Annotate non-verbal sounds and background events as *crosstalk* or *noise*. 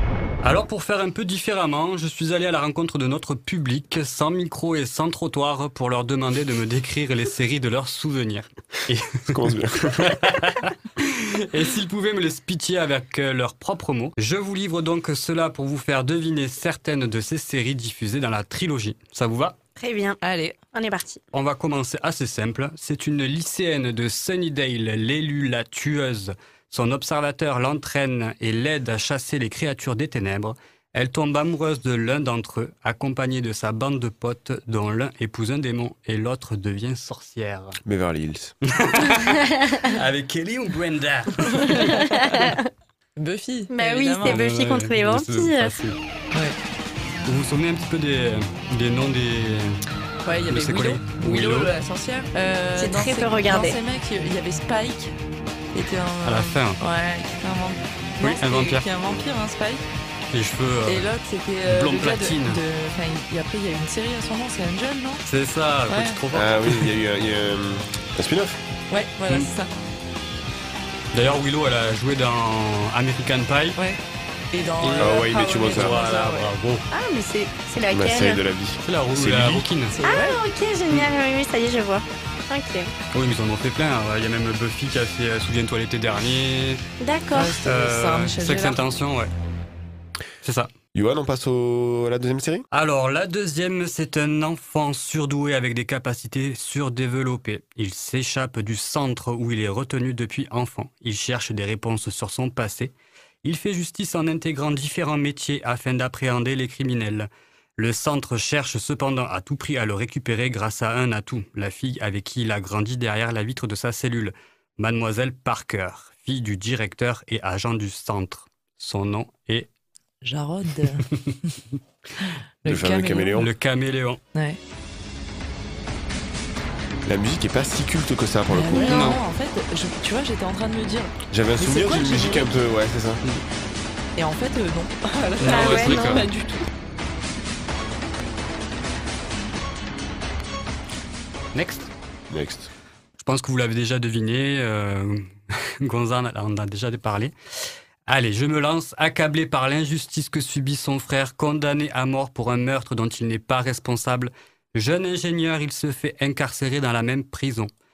Alors pour faire un peu différemment, je suis allé à la rencontre de notre public, sans micro et sans trottoir, pour leur demander de me décrire les séries de leurs souvenirs. Et... commence bien. et s'ils pouvaient me les pitcher avec euh, leurs propres mots, je vous livre donc cela pour vous faire deviner certaines de ces séries diffusées dans la trilogie. Ça vous va Très bien. Allez, on est parti. on va commencer assez simple. C'est une lycéenne de Sunnydale, l'élu, la tueuse. Son observateur l'entraîne et l'aide à chasser les créatures des ténèbres. Elle tombe amoureuse de l'un d'entre eux, accompagnée de sa bande de potes, dont l'un épouse un démon et l'autre devient sorcière. Beverly Hills. *laughs* Avec Kelly ou Brenda Buffy. Bah oui, c'est Buffy Ouais, contre les ouais, c'est vampires. facile. Vous vous souvenez un petit peu des, des noms des. Ouais, il y de avait ces Willow, collègues Willow, la sorcière. Euh, J'ai dans très ces- peu regardé. Dans ces mecs, il y avait Spike, qui était un. À la fin. Ouais, qui était un vampire. Oui, Non, un c'était- vampire. Qui est un vampire, hein, Spike. Les cheveux. euh, Et l'autre, c'était. euh, blond le gars de- platine. de- Enfin, il- et après, il y a une série à son nom, c'est Angel, non C'est ça, Ouais. tu trop fort. Ah oui, il y a eu un, il y a eu un- un spin-off. Ouais, voilà, Mm. c'est ça. D'ailleurs, Willow, elle a joué dans American Pie. Ouais. Et dans. Ah euh, ouais, il Power est toujours ça. Rangers, Voilà, ouais. bravo. Ah, mais c'est c'est Ma série de laquelle la vie. C'est la, roue- C'est la lui. rouquine. Ah, ok, génial. Oui, oui, ça y est, je vois. Ok. Oui, mais ils en ont fait plein. Il y a même Buffy qui a fait euh, Souviens-toi l'été dernier. D'accord. Euh, Sarah Michelle Sex Gellar. Intention, ouais. C'est ça. Johan, on passe au- à la deuxième série Alors, la deuxième, c'est un enfant surdoué avec des capacités surdéveloppées. Il s'échappe du centre où il est retenu depuis enfant. Il cherche des réponses sur son passé. Il fait justice en intégrant différents métiers afin d'appréhender les criminels. Le centre cherche cependant à tout prix à le récupérer grâce à un atout, la fille avec qui il a grandi derrière la vitre de sa cellule, mademoiselle Parker, fille du directeur et agent du centre. Son nom est Jarod. Le fameux caméléon. le caméléon. Ouais. La musique est pas si culte que ça pour le coup. Ouais, Ah non, en fait, je- tu vois, j'étais en train de me dire. J'avais un Mais c'est souvenir quoi d'une le musique un générique peu, ouais, c'est ça. Et en fait, euh, non. *laughs* Ah ouais, c'est non, vrai que- pas du tout. Next. Next. Je pense que vous l'avez déjà deviné. Euh, *laughs* Gonzan en a déjà parlé. Allez, je me lance, accablé par l'injustice que subit son frère, condamné à mort pour un meurtre dont il n'est pas responsable. Jeune ingénieur, il se fait incarcérer dans la même prison.